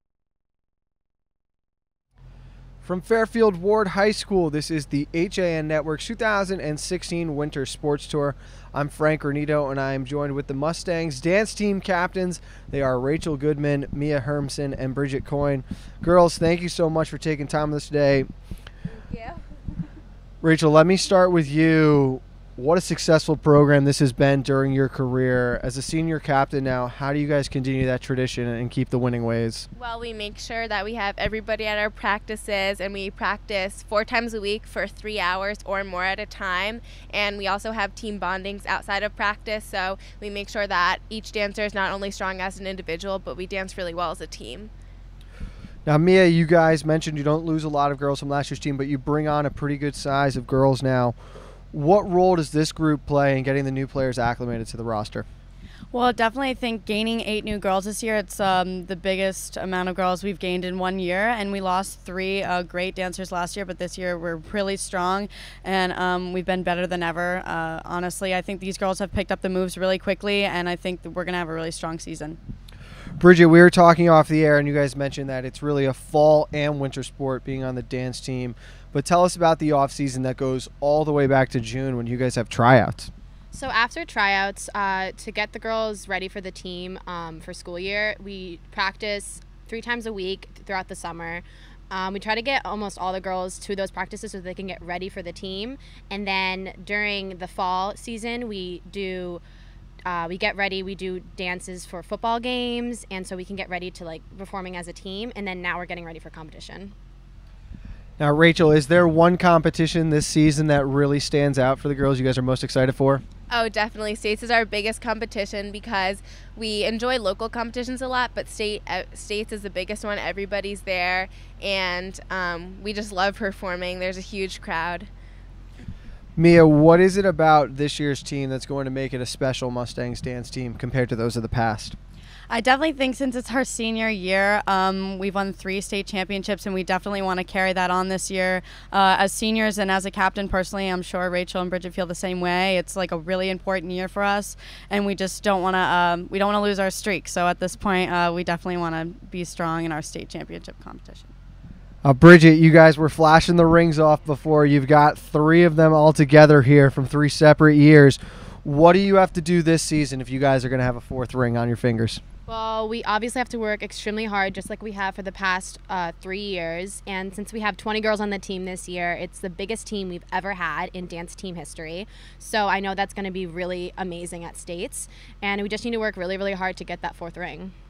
From Fairfield Warde High School, this is the HAN Network's 2016 Winter Sports Tour. I'm Frank Renito, and I am joined with the Mustangs dance team captains. They are Rachel Goodman, Mia Hermsen, and Bridget Coyne. Girls, thank you so much for taking time with us today. Thank you. Rachel, let me start with you. What a successful program this has been during your career. As a senior captain now, how do you guys continue that tradition and keep the winning ways? Well, we make sure that we have everybody at our practices and we practice four times a week for three hours or more at a time. And we also have team bondings outside of practice. So we make sure that each dancer is not only strong as an individual, but we dance really well as a team. Now, Mia, you guys mentioned you don't lose a lot of girls from last year's team, but you bring on a pretty good size of girls now. What role does this group play in getting the new players acclimated to the roster? Well, definitely I think gaining eight new girls this year. It's um, the biggest amount of girls we've gained in one year, and we lost three uh, great dancers last year. But this year we're really strong, and um, we've been better than ever. Uh, honestly, I think these girls have picked up the moves really quickly, and I think we're going to have a really strong season. Bridget, we were talking off the air, and you guys mentioned that it's really a fall and winter sport being on the dance team. But tell us about the off season that goes all the way back to June when you guys have tryouts. So after tryouts, uh, to get the girls ready for the team um, for school year, we practice three times a week throughout the summer. Um, we try to get almost all the girls to those practices so they can get ready for the team. And then during the fall season, we do uh, we get ready. We do dances for football games, and so we can get ready to like performing as a team. And then now we're getting ready for competition. Now, Rachel, is there one competition this season that really stands out for the girls you guys are most excited for? Oh, definitely. States is our biggest competition because we enjoy local competitions a lot, but state uh, states is the biggest one. Everybody's there, and um, we just love performing. There's a huge crowd. Mia, what is it about this year's team that's going to make it a special Mustangs dance team compared to those of the past? I definitely think since it's our senior year, um, we've won three state championships, and we definitely want to carry that on this year. Uh, as seniors and as a captain personally, I'm sure Rachel and Bridget feel the same way. It's like a really important year for us, and we just don't want to um, we don't want to lose our streak. So at this point, uh, we definitely want to be strong in our state championship competition. Uh, Bridget, you guys were flashing the rings off before. You've got three of them all together here from three separate years. What do you have to do this season if you guys are going to have a fourth ring on your fingers? Well, we obviously have to work extremely hard, just like we have for the past uh, three years. And since we have 20 girls on the team this year, it's the biggest team we've ever had in dance team history. So I know that's going to be really amazing at states. And we just need to work really, really hard to get that fourth ring.